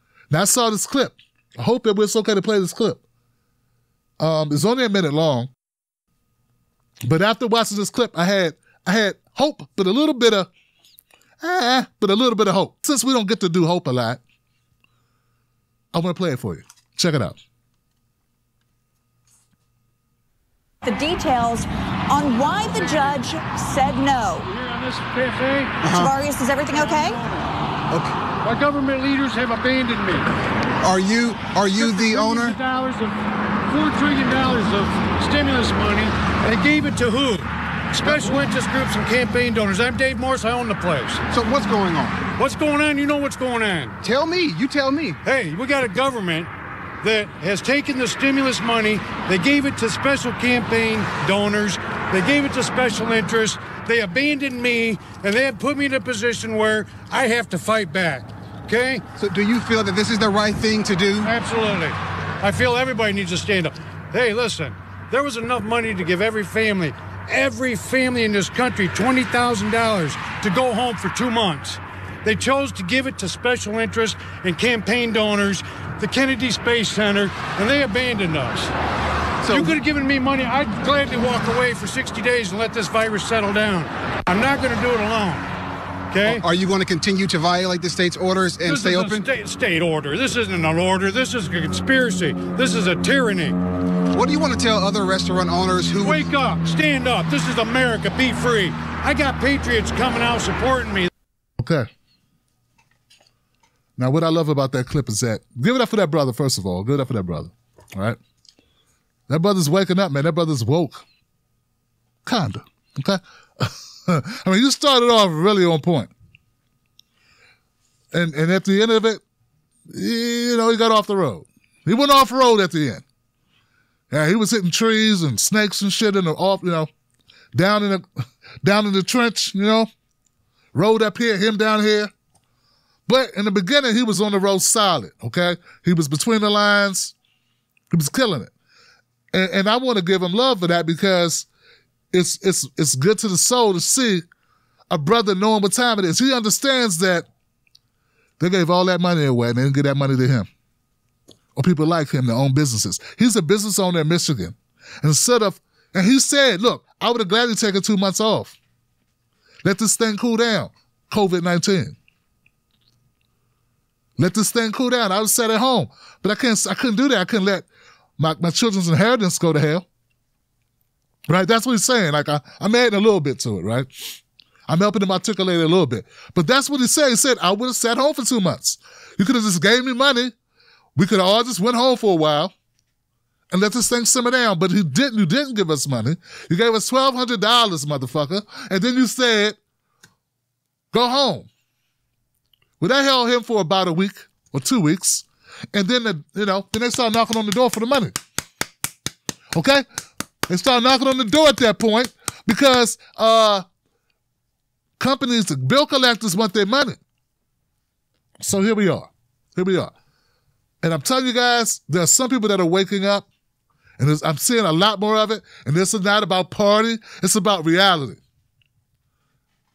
Now I saw this clip. I hope that it's okay to play this clip. Um, it's only a minute long. But after watching this clip, I had I had hope, but a little bit of ah, but a little bit of hope. Since we don't get to do hope a lot, I want to play it for you. Check it out. The details on why the judge said no. Tavarius, is everything okay? Okay. Our government leaders have abandoned me. Are you are you the owner? Dollars of four trillion dollars of stimulus money. They gave it to who? Special interest groups and campaign donors. I'm Dave Morris. I own the place. So what's going on? What's going on? You know what's going on. Tell me. You tell me. Hey, we got a government that has taken the stimulus money. They gave it to special campaign donors. They gave it to special interests. They abandoned me, and they have put me in a position where I have to fight back. Okay? So do you feel that this is the right thing to do? Absolutely. I feel everybody needs to stand up. Hey, listen, there was enough money to give every family, every family in this country, $20,000 to go home for two months. They chose to give it to special interests and campaign donors, the Kennedy Space Center, and they abandoned us. So you could have given me money. I'd gladly walk away for 60 days and let this virus settle down. I'm not going to do it alone. Okay. Are you going to continue to violate the state's orders and this stay is open? A state, state order. This isn't an order. This is a conspiracy. This is a tyranny. What do you want to tell other restaurant owners who wake up, stand up? This is America. Be free. I got patriots coming out supporting me. Okay. Now, what I love about that clip is that give it up for that brother. First of all, give it up for that brother. All right. That brother's waking up, man. That brother's woke. Kinda. Okay. I mean, you started off really on point. And and at the end of it, you know, he got off the road. He went off road at the end. Yeah, he was hitting trees and snakes and shit in the off, you know, down in the down in the trench, you know. Road up here, him down here. But in the beginning, he was on the road solid, okay? He was between the lines. He was killing it. And, and I want to give him love for that because it's it's it's good to the soul to see a brother knowing what time it is. He understands that they gave all that money away and they didn't give that money to him. Or people like him that own businesses. He's a business owner in Michigan. And instead of and he said, look, I would have gladly taken two months off. Let this thing cool down. COVID 19. Let this thing cool down. I was sat at home. But I can't I couldn't do that. I couldn't let my, my children's inheritance go to hell. Right? That's what he's saying. Like I, I'm adding a little bit to it, right? I'm helping him articulate it a little bit. But that's what he said. He said, I would have sat home for two months. You could have just gave me money. We could have all just went home for a while and let this thing simmer down. But he didn't. You didn't give us money. You gave us $1,200, motherfucker. And then you said, go home. Well, that held him for about a week or two weeks. And then, the, you know, then they start knocking on the door for the money. Okay? They start knocking on the door at that point because uh, companies, the bill collectors want their money. So here we are. Here we are. And I'm telling you guys, there are some people that are waking up, and I'm seeing a lot more of it. And this is not about party, it's about reality.